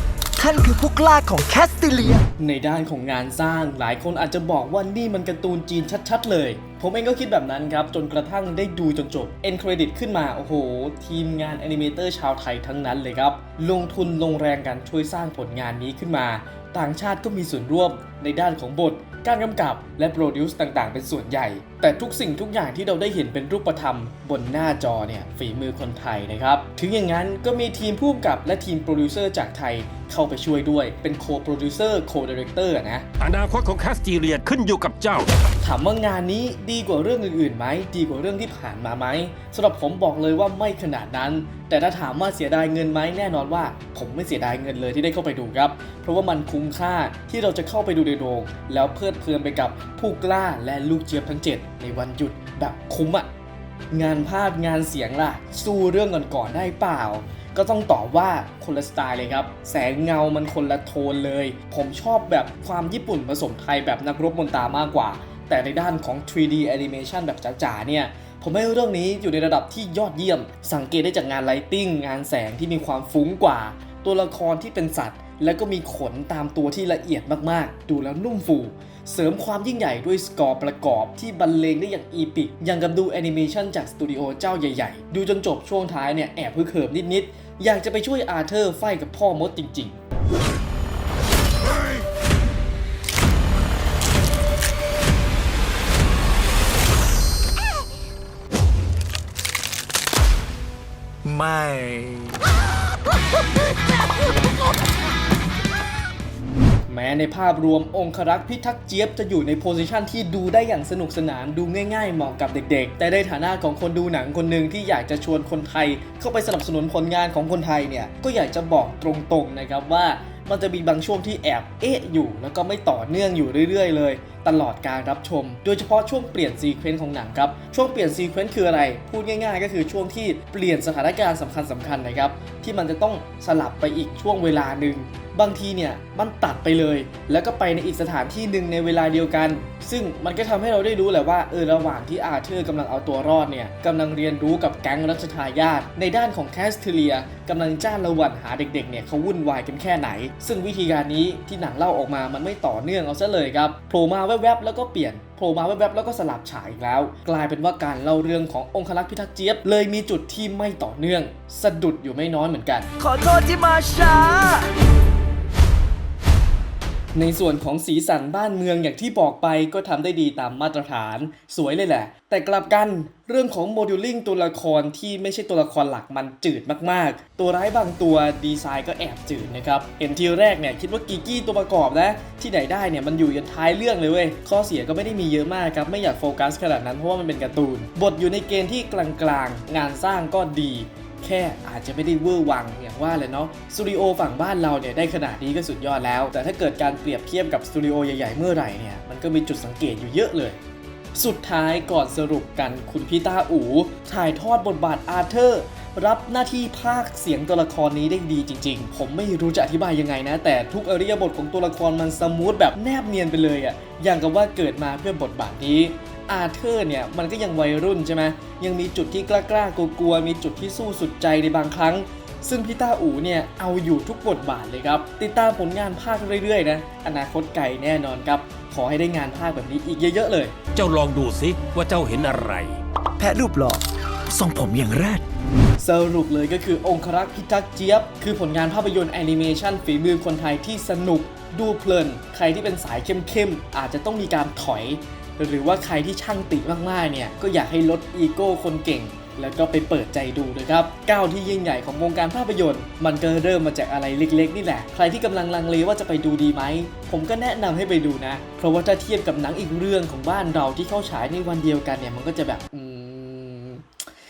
ท่านคือผู้กล้าของแคสติเลีย ในด้านของงานสร้างหลายคนอาจจะบอกว่านี่มันการ์ตูนจีนชัดๆ เลย ผมเองก็คิดแบบนั้นครับ จนกระทั่งได้ดูจนจบเอ็นเครดิตขึ้นมา โอ้โห ทีมงานแอนิเมเตอร์ชาวไทยทั้งนั้นเลยครับ ลงทุนลงแรงกันช่วยสร้างผลงานนี้ขึ้นมา ต่างชาติก็มีส่วนร่วมในด้านของบท การกำกับและโปรดิวซ์ต่างๆ เป็นส่วนใหญ่ แต่ทุกสิ่งทุกอย่างที่เราได้เห็นเป็นรูปธรรม บนหน้าจอเนี่ยฝีมือคนไทยนะครับ ถึงอย่างนั้นก็มีทีมผู้กำกับและทีมโปรดิวเซอร์จากไทย เข้าไปช่วยด้วยเป็นโคโปรดิวเซอร์โคดีเรคเตอร์นะอนาคตของแคสติเลียขึ้นอยู่กับเจ้า ถามว่างานนี้ดีกว่าเรื่องอื่นๆไหมดีกว่าเรื่องที่ผ่านมาไหมสำหรับผมบอกเลยว่าไม่ขนาดนั้น แต่ถ้าถามว่าเสียดายเงินไหมแน่นอนว่า ผมไม่เสียดายเงินเลยที่ได้เข้าไปดูครับ เพราะว่ามันคุ้มค่าที่เราจะเข้าไปดูในโรงแล้วเพลิดเพลินไปกับผู้กล้าและลูกเจี๊ยบทั้ง 7 ในวันหยุดแบบคุ้มอะงานภาพงานเสียงล่ะ สู้เรื่องก่อนๆได้เปล่า ก็ต้องตอบว่าคนละสไตล์เลยครับ แสงเงามันคนละโทนเลย ผมชอบแบบความญี่ปุ่นผสมไทยแบบนักรบมนตามากกว่า แต่ในด้านของ 3D animation แบบจ๋าๆเนี่ยผมให้เรื่องนี้อยู่ในระดับที่ยอดเยี่ยม สังเกตได้จากงานไลติ้งงานแสงที่มีความฟุ้งกว่า ตัวละครที่เป็นสัตว์ แล้วก็มีขนตามตัวที่ละเอียดมากๆ ดูแล้วนุ่มฟู เสริมความยิ่งใหญ่ด้วยสกอร์ประกอบที่บรรเลงได้อย่างอีปิก อย่างกับดูแอนิเมชันจากสตูดิโอเจ้าใหญ่ๆ ดูจนจบช่วงท้ายเนี่ยแอบฮึกเหิมนิดๆ อยากจะไปช่วยอาเธอร์ไฟกับพ่อมดจริง ๆไม่ ม้ในภาพรวมองครักษ์พิทักษ์เจี๊ยบจะอยู่ในโพสิชันที่ดูได้อย่างสนุกสนานดูง่ายๆเหมาะกับเด็กๆ แต่ในฐานะของคนดูหนังคนหนึ่งที่อยากจะชวนคนไทย เข้าไปสนับสนุนผลงานของคนไทยเนี่ยก็อยากจะบอกตรงๆนะครับว่ามันจะมีบางช่วงที่แอบเอ๊ะอยู่ แล้วก็ไม่ต่อเนื่องอยู่เรื่อยๆ เลย ตลอดการรับชม โดยเฉพาะช่วงเปลี่ยนซีเควนต์ของหนังครับ ช่วงเปลี่ยนซีเควนต์คืออะไร พูดง่ายๆ ก็คือช่วงที่เปลี่ยนสถานการณ์สำคัญสำคัญๆนะครับ ที่มันจะต้องสลับไปอีกช่วงเวลาหนึ่ง บางทีเนี่ยมันตัดไปเลย แล้วก็ไปในอีกสถานที่หนึ่งในเวลาเดียวกัน ซึ่งมันก็ทำให้เราได้รู้แหละว่าเออระหว่างที่อาเธอร์กำลังเอาตัวรอดเนี่ยกำลังเรียนรู้กับแก๊งรัชทายาทในด้านของแคสเทเลียกำลังจ้านระวันหาเด็กๆเนี่ยเขาวุ่นวายกันแค่ไหน ซึ่งวิธีการนี้ที่หนังเล่าออกมามันไม่ต่อเนื่องเอาซะเลยครับโผล่มาแวบๆแล้วก็เปลี่ยนโผล่มาแวบๆแล้วก็สลับฉายอีกแล้ว กลายเป็นว่าการเล่าเรื่องขององคลักษ์พิทักษ์เจี๊ยบ เลยมีจุดที่ไม่ต่อเนื่อง สะดุดอยู่ไม่น้อยเหมือนกัน ขอโทษที่มาช้า ในส่วนของสีสันบ้านเมืองอย่างที่บอกไปก็ทำได้ดีตามมาตรฐาน สวยเลยแหละ แต่กลับกันเรื่องของโมดูลลิ่งตัวละครที่ไม่ใช่ตัวละครหลักมันจืดมากๆ ตัวร้ายบางตัวดีไซน์ก็แอบจืดนะครับเห็นทีแรกเนี่ยคิดว่ากีกี้ตัวประกอบนะที่ไหนได้เนี่ยมันอยู่ยันท้ายเรื่องเลยเว้ยข้อเสียก็ไม่ได้มีเยอะมากครับไม่อยากโฟกัสขนาดนั้นเพราะว่ามันเป็นการ์ตูน บทอยู่ในเกณฑ์ที่กลางๆงานสร้างก็ดี แค่อาจจะไม่ได้เวอร์วังอย่างว่าเลยเนาะสตูดิโอฝั่งบ้านเราเนี่ยได้ขนาดนี้ก็สุดยอดแล้ว แต่ถ้าเกิดการเปรียบเทียบกับสตูดิโอใหญ่ๆเมื่อไหร่เนี่ยมันก็มีจุดสังเกตอยู่เยอะเลย สุดท้ายก่อนสรุปกันคุณพี่ต้าอูถ่ายทอดบทบาทอาร์เธอร์ รับหน้าที่ภาคเสียงตัวละครนี้ได้ดีจริง ๆ ผมไม่รู้จะอธิบายยังไงนะ แต่ทุกอริยบทของตัวละครมันสมูทแบบแนบเนียนไปเลยอะอย่างกับว่าเกิดมาเพื่อบทบาทนี้อาเธอร์เนี่ยมันก็ยังวัยรุ่นใช่ไหมยังมีจุดที่กล้ากล้ากลัวๆมีจุดที่สู้สุดใจในบางครั้ง ซึ่งพี่ต้าอูเนี่ยเอาอยู่ทุกบทบาทเลยครับ ติดตามผลงานภาคเรื่อยๆนะอนาคตไกลแน่นอนครับ ขอให้ได้งานภาคแบบนี้อีกเยอะๆเลย เจ้าลองดูสิว่าเจ้าเห็นอะไร แพะรูปหล่อทรงผมอย่างแรด สรุปเลยก็คือองครักษ์พิทักษ์เจี๊ยบ คือผลงานภาพยนตร์แอนิเมชันฝีมือคนไทยที่สนุกดูเพลิน ใครที่เป็นสายเข้มๆ อาจจะต้องมีการถอย หรือว่าใครที่ช่างติมากๆเนี่ย ก็อยากให้ลดอีโก้คนเก่ง แล้วก็ไปเปิดใจดูนะครับ ก้าวที่ยิ่งใหญ่ของวงการภาพยนตร์ มันก็เริ่มมาจากอะไรเล็กๆ นี่แหละ ใครที่กำลังลังเลว่าจะไปดูดีไหม ผมก็แนะนำให้ไปดูนะ เพราะว่าถ้าเทียบกับหนังอีกเรื่องของบ้านเราที่เข้าฉายในวันเดียวกันเนี่ยมันก็จะแบบอืม